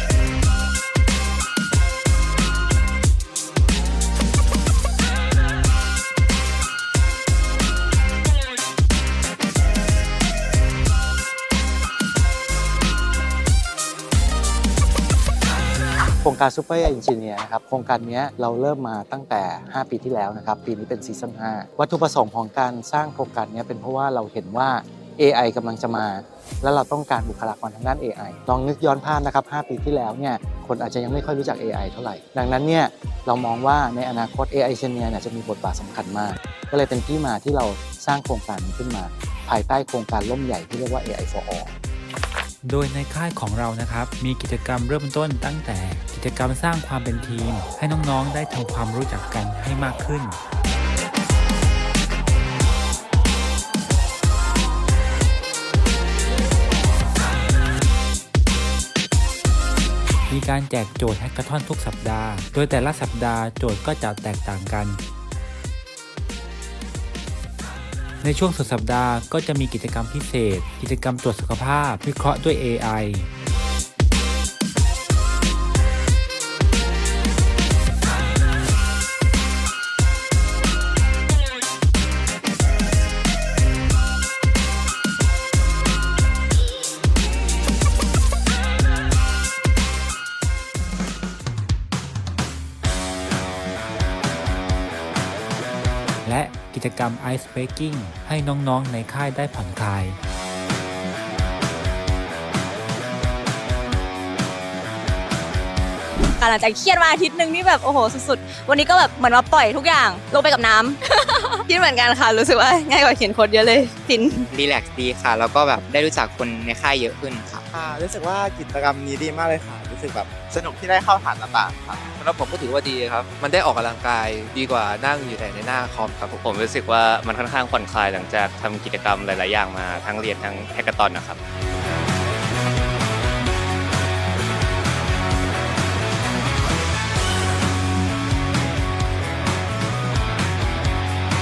โครงการซูเปอร์เอนจิเนียร์นะครับโครงการนี้เราเริ่มมาตั้งแต่ 5 ปีที่แล้วนะครับ ปีนี้เป็นซีซั่น5วัตถุประสงค์ของการสร้างโครงการนี้เป็นเพราะว่าเราเห็นว่า AI กำลังจะมา แล้วเราต้องการบุคลากรทางด้าน AI ลองนึกย้อนภาพนะครับ 5 ปีที่แล้วเนี่ยคนอาจจะยังไม่ค่อยรู้จัก AI เท่าไหร่ ดังนั้นเนี่ยเรามองว่าในอนาคต AI Engineer เนี่ยจะมีบทบาทสำคัญมาก ก็เลยเป็นที่มาที่เราสร้างโครงการนี้ขึ้นมา ภายใต้โครงการล่มใหญ่ที่เรียกว่า AI for all โดยในค่ายของเรานะครับ มีกิจกรรมเริ่มต้นตั้งแต่กิจกรรมสร้างความเป็นทีม ให้น้องๆได้ทำความรู้จักกันให้มากขึ้น มีการแจกโจทย์แฮกเกอร์ทอนทุกสัปดาห์ โดยแต่ละสัปดาห์โจทย์ก็จะแตกต่างกัน ในช่วงสุดสัปดาห์ก็จะมีกิจกรรมพิเศษ กิจกรรมตรวจสุขภาพ วิเคราะห์ด้วย AI และกิจกรรมไอซ์เบรกิ้งให้น้องๆในค่ายได้ผ่อนคลาย หลังจากเครียดมาอาทิตย์หนึ่งนี่แบบโอ้โหสุดๆ วันนี้ก็แบบเหมือนมาปล่อยทุกอย่างลงไปกับน้ำ คิดเหมือนกันค่ะรู้สึกว่าง่ายกว่าเขียนโค้ดเยอะเลยฟิน รีแลกซ์ดีค่ะ แล้วก็แบบได้รู้จักคนในค่ายเยอะขึ้นค่ะ ค่ะรู้สึกว่ากิจกรรมนี้ดีมากเลยค่ะ รู้สึกแบบสนุกที่ได้เข้าฐานต่างๆค่ะสำหรับผมก็ถือว่าดีครับ มันได้ออกกำลังกายดีกว่านั่งอยู่แต่ในหน้าคอมครับผม ผมรู้สึกว่ามันค่อนข้างผ่อนคลายหลังจากทำกิจกรรมหลาย ๆ อย่างมาทั้งเรียนทั้งแฮกเกอร์ตอนนะครับ